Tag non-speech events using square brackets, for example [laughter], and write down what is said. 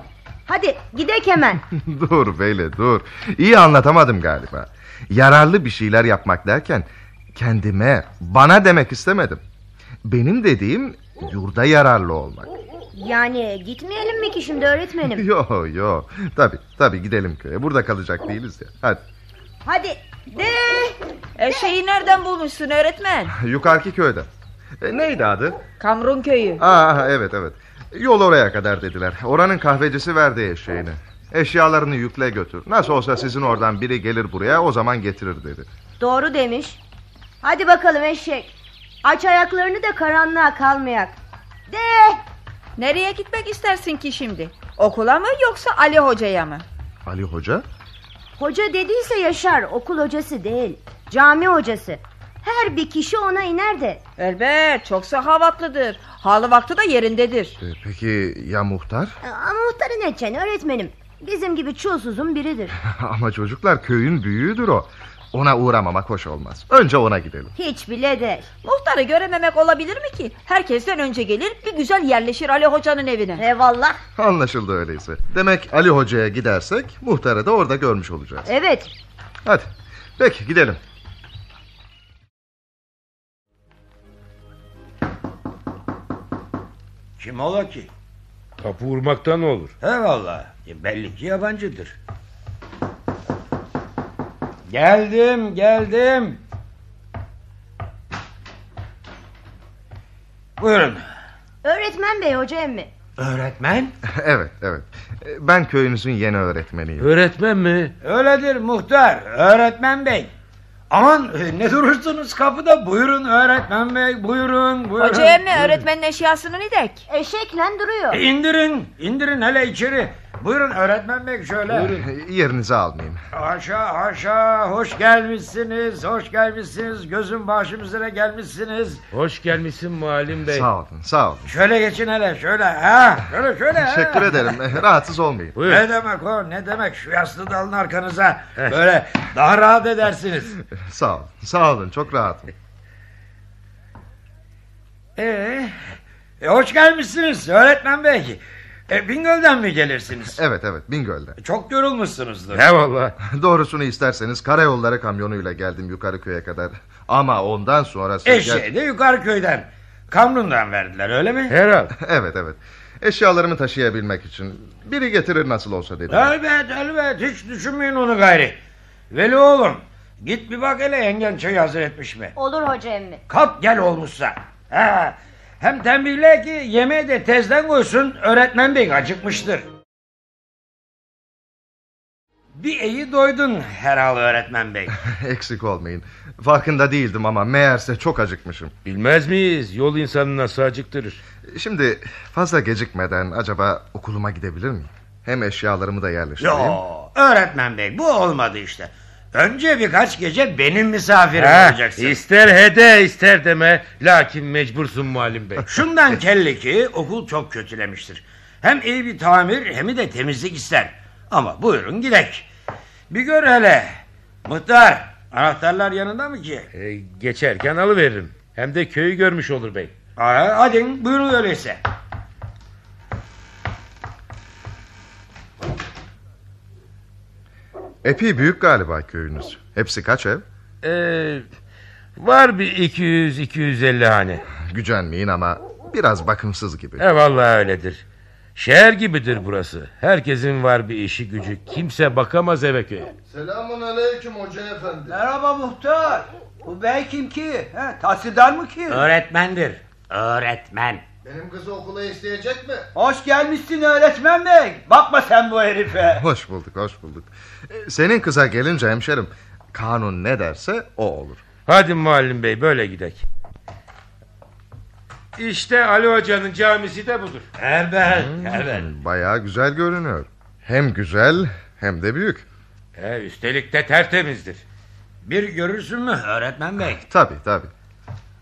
Hadi gidek hemen. [laughs] dur Veli dur. İyi anlatamadım galiba. Yararlı bir şeyler yapmak derken kendime, bana demek istemedim. Benim dediğim yurda yararlı olmak. Yani gitmeyelim mi ki şimdi öğretmenim? Yo yo. Tabi tabi gidelim köye. Burada kalacak değiliz ya. Hadi. Hadi. De. Eşeği nereden bulmuşsun öğretmen? Yukarıki köyden. E, neydi adı? Kamrun köyü. Aa evet evet. Yol oraya kadar dediler. Oranın kahvecisi verdi eşeğini. Eşyalarını yükle götür. Nasıl olsa sizin oradan biri gelir buraya o zaman getirir dedi. Doğru demiş. Hadi bakalım eşek. Aç ayaklarını da karanlığa kalmayak. De. Nereye gitmek istersin ki şimdi? Okula mı yoksa Ali Hoca'ya mı? Ali Hoca? Hoca dediyse Yaşar okul hocası değil. Cami hocası. Her bir kişi ona iner de. Elbet çok sahavatlıdır. Halı vakti de yerindedir. E, Peki ya muhtar? [laughs] Ee, Ama muhtarı ne [laughs] çen öğretmenim. Bizim gibi çulsuzun biridir. Ama çocuklar köyün büyüğüdür o. Ona uğramamak hoş olmaz. Önce ona gidelim. Hiç bile değil. Muhtarı görememek olabilir mi ki? Herkesten önce gelir bir güzel yerleşir Ali Hoca'nın evine. Eyvallah. Anlaşıldı öyleyse. Demek Ali Hoca'ya gidersek muhtarı da orada görmüş olacağız. Evet. Hadi. Peki gidelim. Kim ola ki? Kapı vurmaktan ne olur? He valla. Belli ki yabancıdır. Geldim geldim. Buyurun. Öğretmen bey hoca emmi. Öğretmen? [laughs] evet, evet. Ee, Ben köyünüzün yeni öğretmeniyim. Öğretmen mi? Öyledir muhtar. Öğretmen bey. Aman e, ne durursunuz kapıda buyurun öğretmen bey buyurun buyurun. Hoca emmi Buyurun. öğretmenin eşyasını nidek. Eşekle duruyor. E, İndirin indirin hele içeri. Buyurun öğretmen bey şöyle. Yerinizi almayayım. Haşa haşa hoş gelmişsiniz hoş gelmişsiniz gözüm başım üzere gelmişsiniz. Hoş gelmişsin muallim bey. Sağ olun, sağ olun. Şöyle geçin hele şöyle ha şöyle şöyle. ha. Teşekkür ederim. Ee, Rahatsız olmayın. Buyur. Ne demek o ne demek şu yastığı da alın arkanıza Eh. böyle daha rahat edersiniz. [laughs] Sağ olun, sağ olun. Çok rahatım. Ee, e, hoş gelmişsiniz öğretmen bey. E, Bingöl'den mi gelirsiniz? [laughs] E, Evet, evet. Bingöl'den. Çok yorulmuşsunuzdur. He valla. [laughs] Doğrusunu isterseniz karayolları kamyonuyla geldim yukarı köye kadar. Ama ondan sonrası... Eşeği de yukarı köyden. Kamrun'dan verdiler öyle mi? Herhal. [laughs] Evet, evet. Eşyalarımı taşıyabilmek için. Biri getirir nasıl olsa dedi. Elbet elbet hiç düşünmeyin onu gayri. Veli oğlum git bir bak hele yengen çayı hazır etmiş mi? Olur hoca emmi. Kalk gel olmuşsa. Ha, hem tembihle ki yemeği de tezden koysun öğretmen bey acıkmıştır. Bir iyi doydun herhal öğretmen [laughs] bey. [laughs] Eksik olmayın. Farkında değildim ama meğerse çok acıkmışım. Bilmez miyiz? Yol insanı nasıl acıktırır? Şimdi fazla gecikmeden acaba okuluma gidebilir miyim? Hem eşyalarımı da yerleştireyim. Yo öğretmen bey bu olmadı işte. Önce birkaç gece benim misafirim olacaksın. ister hede ister deme. Lakin mecbursun muallim bey. Şundan kelli ki okul çok kötülemiştir. Hem iyi bir tamir hem de temizlik ister. Ama buyurun gidek. Bir gör hele. Muhtar anahtarlar yanında mı ki? Ee, geçerken alıveririm. Hem de köyü görmüş olur bey. Aa, hadi buyurun öyleyse. Epey büyük galiba köyünüz. Hepsi kaç ev? Ee, var bir 200-250 hane. Gücenmeyin ama biraz bakımsız gibi. He valla öyledir. Şehir gibidir burası. Herkesin var bir işi gücü. Kimse bakamaz eve köye. Selamun aleyküm hoca efendi. Merhaba muhtar. Bu bey kim ki? He, tahsildar mı ki? Öğretmendir. Öğretmen. Benim kızı okula isteyecek mi? Hoş gelmişsin öğretmen bey. Bakma sen bu herife. Hoş bulduk, hoş bulduk. Ee, Senin kıza gelince hemşerim, kanun ne derse o olur. Hadi muallim bey böyle gidek. İşte Ali Hoca'nın camisi de budur. Evet, evet. Hmm, Bayağı güzel görünüyor. Hem güzel hem de büyük. E, He, üstelik de tertemizdir. Bir görürsün mü öğretmen bey? Tabii tabii.